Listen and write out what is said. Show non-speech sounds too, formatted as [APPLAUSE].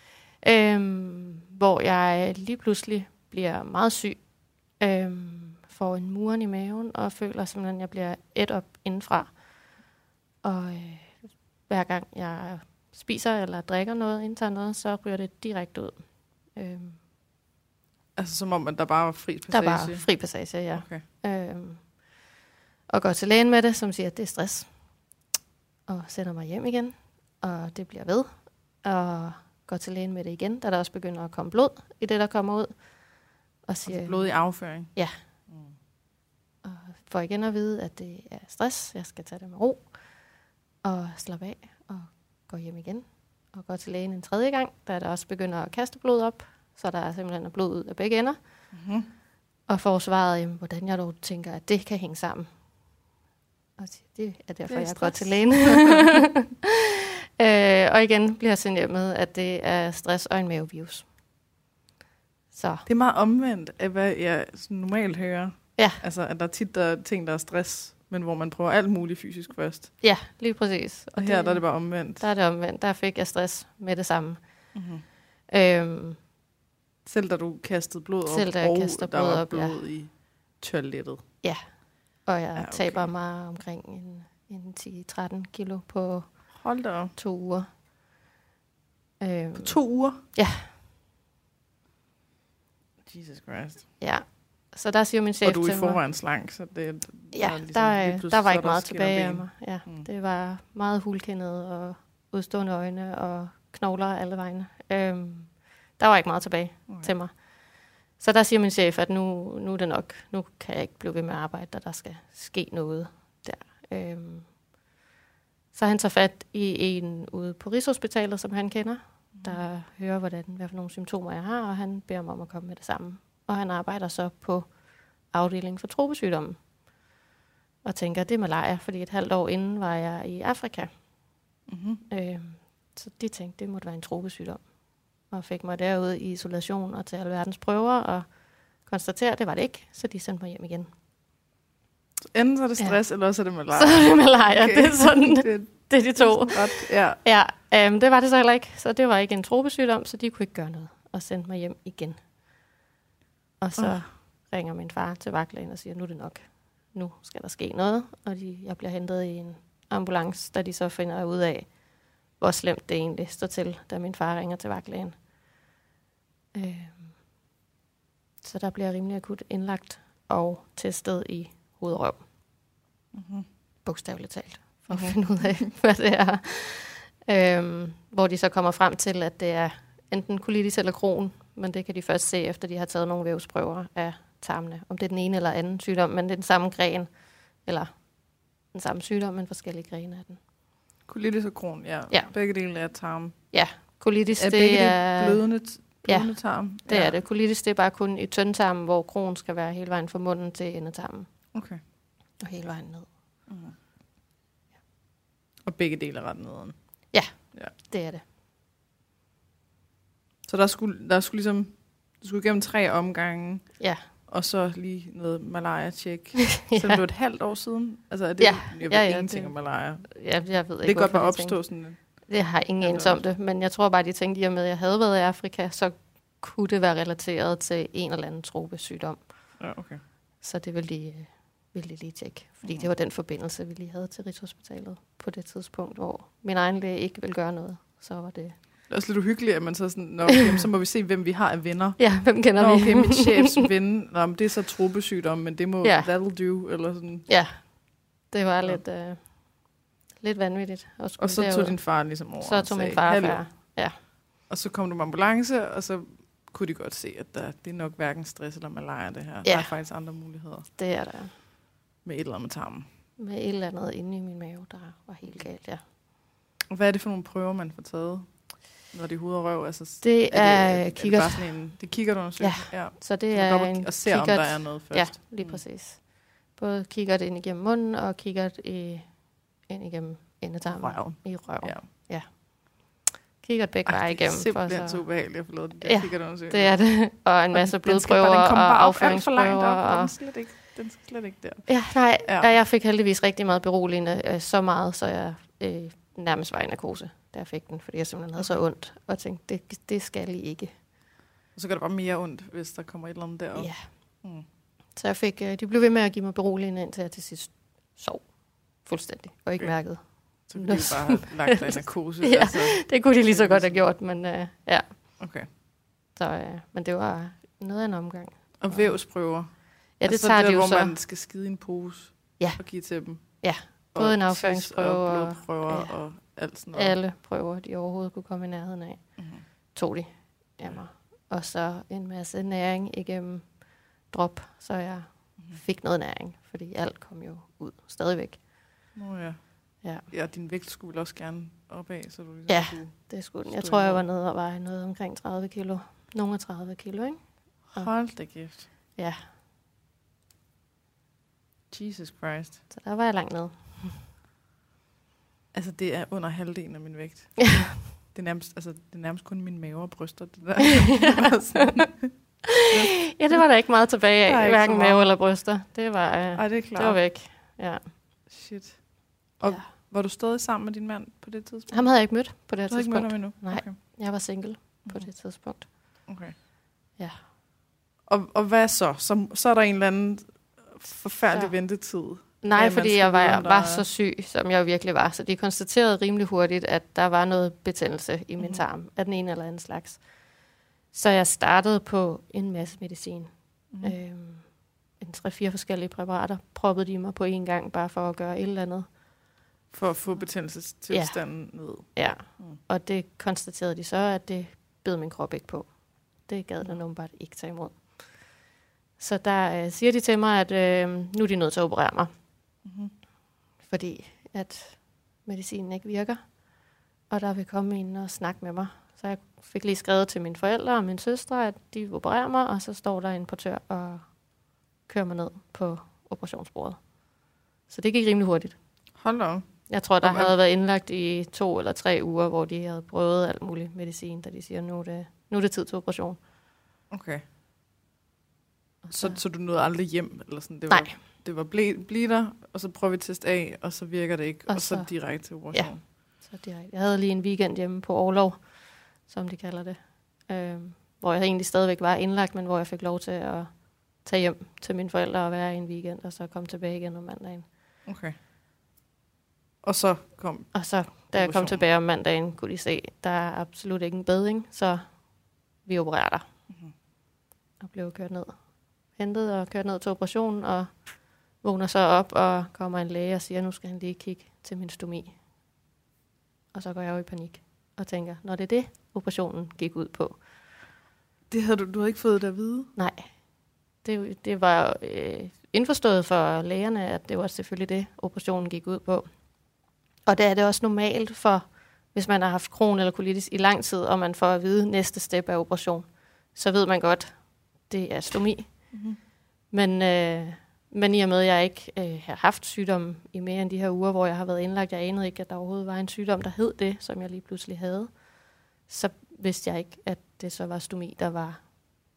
Øhm, hvor jeg lige pludselig bliver meget syg, øhm, får en muren i maven og føler simpelthen, at jeg bliver et op indenfra. Og øh, hver gang jeg spiser eller drikker noget, indtager noget, så ryger det direkte ud. Øhm, Altså som om, at der bare var fri der passage. var fri passage, ja. Okay. Øhm, og går til lægen med det, som siger, at det er stress. Og sender mig hjem igen, og det bliver ved. Og går til lægen med det igen, da der også begynder at komme blod i det, der kommer ud. Og Altså siger, blodig afføring. Ja. Mm. og får igen at vide, at det er stress, jeg skal tage det med ro. Og slappe af, og går hjem igen. Og går til lægen en tredje gang, da der også begynder at kaste blod op. Så der er simpelthen blod ud af begge ender. Mm-hmm. Og får svaret, jamen, hvordan jeg dog tænker, at det kan hænge sammen. Og siger, det er derfor, Det er det er jeg går stress. til [LAUGHS] lægen. øh, og igen bliver jeg sendt hjem med, at det er stress og en mavevirus. Så Det er meget omvendt af, hvad jeg sådan normalt hører. Ja. Altså, at der er tit der er ting, der er stress, men hvor man prøver alt muligt fysisk først. ja, lige præcis. Og her der er det bare omvendt. der er det omvendt. Der fik jeg stress med det samme. Mm-hmm. Øhm, Selv da du kastede blod op, Selv da jeg og kaster der blod var op, ja. blod i toilettet. og jeg Ja, ja, okay. okay. taber mig omkring en, en 10-13 kilo på Hold da op. to uger. Øhm, På to uger? Ja. Jesus Christ. Ja, så der siger min chef og du er til i mig, forvejen slank, så det, Ja, er der, ligesom lige der, øh, pludselig, der så var er ikke meget skin og tilbage af ben. mig. Ja, Mm. mm. Det var meget hulkendet og udstående øjne og knogler alle vegne. Øhm, der var ikke meget tilbage Okay. til mig. Så der siger min chef, at nu, nu er det nok. Nu kan jeg ikke blive ved med at arbejde, og der skal ske noget der. Øhm, så han tager fat i en ude på Rigshospitalet, som han kender, Mm. der hører, hvordan, hvad for nogle symptomer jeg har, og han beder mig om at komme med det samme. Og han arbejder så på afdelingen for tropesygdomme. Og tænker, det er malaria, fordi et halvt år inden var jeg i Afrika. Mhm. Øh, så de tænkte, det måtte være en tropesygdom. Og fik mig derud i isolation og til alverdens prøver, og konstaterer, at det var det ikke, så de sendte mig hjem igen. Så Enten så er det Ja. stress, ja. eller også er det malaria. Så er det malaria, Okay. okay. det er [LAUGHS] sådan, det, er det er de to. sådan ret, ja. Ja, øhm, det var det så heller ikke. Så det var ikke en tropesygdom, så de kunne ikke gøre noget og sendte mig hjem igen. Og så mm. ringer min far til vagtlægen og siger, nu er det nok. Nu skal der ske noget. Og de, jeg bliver hentet i en ambulance, da de så finder ud af, hvor slemt det egentlig står til, da min far ringer til vagtlægen. Øh, så der bliver jeg rimelig akut indlagt og testet i hovedrøv. Mm-hmm. Bogstaveligt talt. For at finde ud af, [LAUGHS] hvad det er. Øhm, hvor de så kommer frem til, at det er enten colitis eller kron, men det kan de først se, efter de har taget nogle vævsprøver af tarmene. Om det er den ene eller anden sygdom, men det er den samme gren, eller den samme sygdom, men forskellige grene af den. Colitis og kron, ja. Ja. Begge dele er tarm. Colitis, Er begge det dele er... blødende, t- Ja, blødende tarm? Det er det. Colitis, det er bare kun i tyndtarmen, hvor kronen skal være hele vejen fra munden til endetarmen. Okay. Og hele vejen ned. Mhm. Og begge dele er ret nederen. Det er det. Så der skulle, der skulle ligesom, du skulle igennem tre omgange. Ja. Og så lige noget [LAUGHS] malaria-tjek. ja. Selvom det var et halvt år siden. Altså, er det, Ja. jeg ved Ja, ja, ja, ja, ingenting det- om malaria. Jeg, jeg ved Det ikke, kan godt hvorfor bare jeg tænkte- opstå sådan en... Det har jeg ingen Jeg ved anelse om det, men jeg tror bare, de tænkte, i og med, at jeg havde været i Afrika, så kunne det være relateret til en eller anden tropesygdom. Ja, okay. Så det ville de, øh, ville de lige tjekke. Fordi Mhm. det var den forbindelse, vi lige havde til Rigshospitalet på det tidspunkt, hvor min egen læge ikke ville gøre noget. Så var det... Det er også lidt uhyggeligt, at man så er sådan, [LAUGHS] Nå, okay, så må vi se, hvem vi har af venner. Ja, hvem kender Nå, vi? okay, min chefs ven, Nå, men det er så tropesygdom, men det må, Ja. yeah. that'll do, eller sådan. Ja, [LAUGHS] det var Nå. lidt, øh, lidt vanvittigt. At skulle Og så derud. tog din far ligesom over. så og tog min sagde, far "Hallo." færre. Og så kom du med ambulance, og så kunne de godt se, at der, det er nok hverken stress eller malaria, det her. Yeah. Der Ja. er faktisk andre muligheder Det er der. med et eller andet med tarmen. Med et eller andet inde i min mave, der var helt galt, ja. Og hvad er det for nogle prøver, man får taget, når det er hud og røv? Altså, Det er, er det, kikkert. Er det, bare sådan en, det kigger du undersøgelse? Ja. ja. så Det det er er man går op en og- og ser, om der kikkert. er noget Ja, først. lige Mm. præcis. Både kigger det ind igennem munden, og kigger det i, ind igennem endetarmen Wow. i røven. Ja. Ja. Kigger begge veje igennem. Det er simpelthen for så så, ubehageligt at få lavet den der Ja, kikkertundersøgelse. det er det. Og Og en masse den- den skal bare- blodprøver den kommer bare og op alt for langt afføringsprøver. op, og Den Og, skal slet ikke, den skal slet ikke der. ja, nej, Ja. ja. jeg fik heldigvis rigtig meget beroligende. Øh, så meget, så jeg øh, nærmest var i narkose, da jeg fik den. Fordi jeg simpelthen havde så ondt. Og tænkte, det, det skal I ikke. Og så gør det bare mere ondt, hvis der kommer et eller andet derop. Ja. Mm. Så jeg fik, øh, de blev ved med at give mig beroligende, indtil jeg til sidst sov fuldstændig. Og ikke Okay. mærkede Så kan Nå, de jo bare have lagt dig i narkose. [LAUGHS] Ja. altså. Det kunne de lige så godt have gjort, men øh, ja. Okay. Så, øh, men det var noget af en omgang. Og vævsprøver. Ja, det altså, altså, tager det det, de jo hvor så. man skal skide i en pose Ja. og give til dem. Ja. Både Og en tis afføringsprøve Og og- blodprøver og, ja. og alt sådan noget. Alle prøver, de overhovedet kunne komme i nærheden af, Mhm. tog de af mig. Og så en masse næring igennem drop, så jeg Mhm. fik noget næring, fordi alt kom jo ud stadigvæk. Nå ja. Ja. ja, din vægt skulle vel også gerne opad, så du ligesom Ja. kunne Det skulle den. Stod Jeg tror, jeg imod. var nede og veje noget omkring 30 kilo. Nogle af 30 kilo, ikke? Og- Hold da kæft. Ja. Jesus Christ. Så der var jeg langt nede. Altså, det er under halvdelen af min vægt. Ja. [LAUGHS] Det er nærmest, altså, det er nærmest kun min mave og bryster, det [LAUGHS] der. [LAUGHS] Sådan. Ja, det var der ikke meget tilbage Der er af, ikke så hverken meget. mave eller bryster. Det var, øh, Ej, det er det var klart. væk. Ja. Shit. Og ja. Var du stadig sammen med din mand på det tidspunkt? Ham havde jeg ikke mødt på det her du havde ikke mødt tidspunkt. ham Mhm. endnu? Nej. Okay. Jeg var single på det tidspunkt. okay. Ja. Og, og hvad så? så? Så er der en eller anden forfærdelig Så. ventetid. Nej, man ja, skal fordi jeg var, vide, om der var er- så syg, som jeg virkelig var. Så de konstaterede rimelig hurtigt, at der var noget betændelse i min Mhm. tarm af den ene eller anden slags. Så jeg startede på en masse medicin. Mm. Mm. Øhm, en 3-4 forskellige præparater proppede de mig på en gang, bare for at gøre et eller andet. For at få betændelsestilstanden ja. ned. Ja. Mm. Mm. Og det konstaterede de så, at det bed min krop ikke på. Det gad den åbenbart ikke tage imod. Så der øh, siger de til mig, at øh, nu er de nødt til at operere mig. Mm-hmm. fordi at medicinen ikke virker, og der vil komme en og snakke med mig. Så jeg fik lige skrevet til mine forældre og min søstre, at de opererer mig, og så står der en portør og kører mig ned på operationsbordet. Så det gik rimelig hurtigt. Hold da op. Jeg tror, der Og hvad- havde været indlagt i to eller tre uger, hvor de havde prøvet alt muligt medicin, da de siger, nu er det, nu er det tid til operation. Okay. Og Så, så du nåede aldrig hjem? Eller sådan. Det var, Nej, Det var ble, blive der, og så prøver vi at teste af, og så virker det ikke, og, Og og så, så- direkte til operation. Så direkte. Jeg havde lige en weekend hjemme på overlov, som de kalder det. Øhm, hvor jeg egentlig stadigvæk var indlagt, men hvor jeg fik lov til at tage hjem til mine forældre og være i en weekend, og så komme tilbage igen om mandagen. Okay. Og så kom... Og så, da jeg kom Operationen. tilbage om mandagen, kunne de se, der er absolut ikke en bedring, så vi opererer dig. Mhm. Og blev kørt ned. Hentet og kørt ned til operationen, og vågner så op, og kommer en læge og siger, nu skal han lige kigge til min stomi. Og så går jeg jo i panik og tænker, når det er det, operationen gik ud på. Det havde du, du havde ikke fået det at vide. Nej, det, det var øh, indforstået for lægerne, at det var selvfølgelig det, operationen gik ud på. Og der er det også normalt for, hvis man har haft kron eller colitis i lang tid, og man får at vide, næste step er operation, så ved man godt, det er stomi. Mm-hmm. Men, øh, men i og med, at jeg ikke øh, har haft sygdom i mere end de her uger, hvor jeg har været indlagt, jeg anede ikke, at der overhovedet var en sygdom, der hed det, som jeg lige pludselig havde, så vidste jeg ikke, at det så var stomi, der var